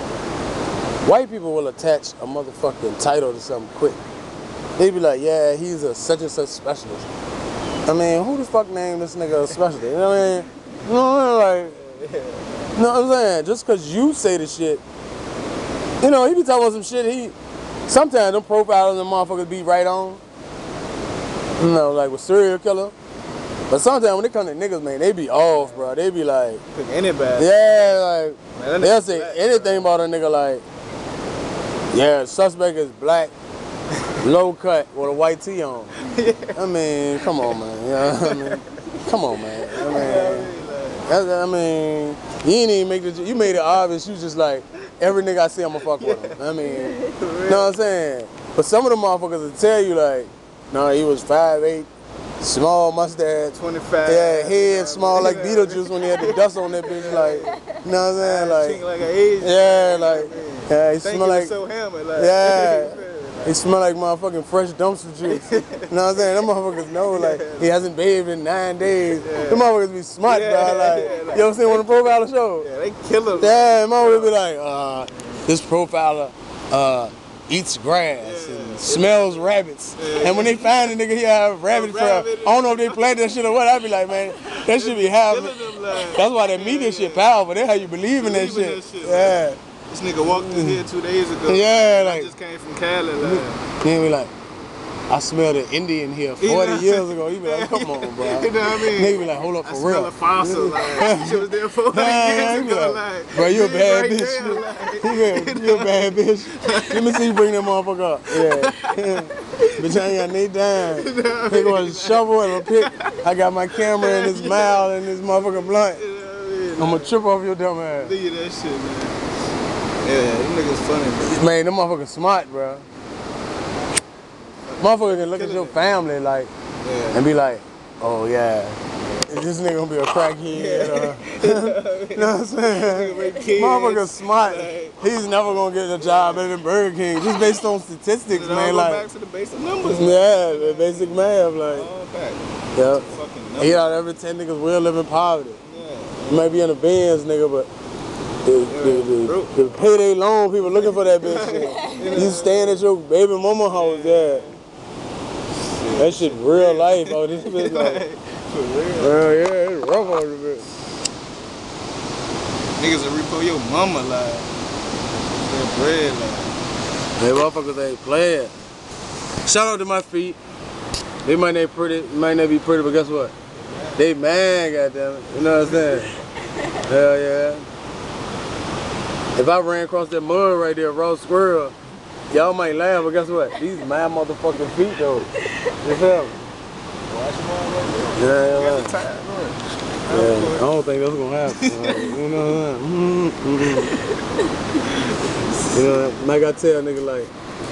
White people will attach a motherfucking title to something quick. They be like, yeah, he's a such and such specialist. I mean, who the fuck named this nigga a specialist? You know what I mean? You know what I mean? Like, you know what I'm saying? Just cause you say the shit, you know, he be talking some shit, he, sometimes them profiles and motherfuckers be right on. You know, like with serial killer. But sometimes when it come to niggas, man, they be off, bro. They be like, Pick anybody. yeah, like, Man, they'll say black. anything about a nigga like, yeah, suspect is black, low cut with a white tee on. I mean, come on, man. You know what I mean? Come on, man. I mean, I mean, you ain't even make the, you made it obvious. You just like, every nigga I see, I'ma fuck with him. I mean, you know what I'm saying? But some of the motherfuckers will tell you like, no, he was five 5'8", small mustache, 25. yeah, head small like Beetlejuice when he had the dust on that bitch, like, you know what I'm saying? Like, like an Asian. yeah, like, yeah, he smell like, so hammered. Like, yeah, he smell like motherfucking fresh dumpster juice. you know what I'm saying? Them motherfuckers know, like, he hasn't bathed in nine days. Them motherfuckers be smart, Yeah, bro. Like, yeah, like- you ever seen one of the profiler show? Yeah, they kill him. Damn, Yeah, motherfuckers be like, uh, this profiler, uh, eats grass and smells rabbits. And when they find a nigga here have rabbit rabbit. I don't know if they plant that shit or what. I be like, man, that should be happening. Killing them, like, That's why that media shit powerful. That's how you believe in that shit. that shit, Yeah. This nigga walked in here two days ago. Yeah, I like- just came from Cali. Like, Then we like, I smelled an Indian here 40 know- years ago. You be like, come on, bro. you know what I mean? Nigga be like, hold up I for smell real. a fossil. Like, she was there 40 Yeah, years you ago. like, Like, bro, you a bad right bitch. there, like, You a, you a bad bitch. Let me see you bring that motherfucker up. Yeah. bitch, I ain't got no dime. He going to shovel and a pick. I got my camera in his mouth and his motherfucking blunt. you know I mean? I'm gonna trip off your dumb ass. Look at that shit, man. Yeah, them niggas funny, bro. Man, them motherfuckers smart, bro. Motherfucker can look at your family like Yeah. and be like, oh yeah, is this nigga gonna be a crackhead? Or, uh, you know what I'm saying? Motherfucker smart. Like- He's never gonna get a job than Burger King just based on statistics, man. go Like, back to the basic numbers. yeah, the basic math. Like, All back. yeah. Fucking Eight out of every ten niggas will live in poverty. Yeah. You might be in a Benz, nigga, but the, the, the, the payday loan people looking for that bitch. shit. you staying at your baby mama house, yeah. That shit real life, oh, this bitch like, For real. yeah, it's rough on the bitch. Niggas will repo your mama like their bread like. Hey, motherfuckers ain't playing. Shout out to my feet. They might not pretty, might not be pretty, but guess what? They man, goddamn it. You know what I'm saying? Hell yeah. If I ran across that mud right there, raw squirrel, y'all might laugh, but guess what? These my motherfucking feet though. You feel me? Watch them all right Yeah, yeah, yeah. That's a tired one. Yeah, I don't think that's gonna happen. Like, you know what I'm saying? You know, mm-hmm, mm-hmm. like I tell a nigga like,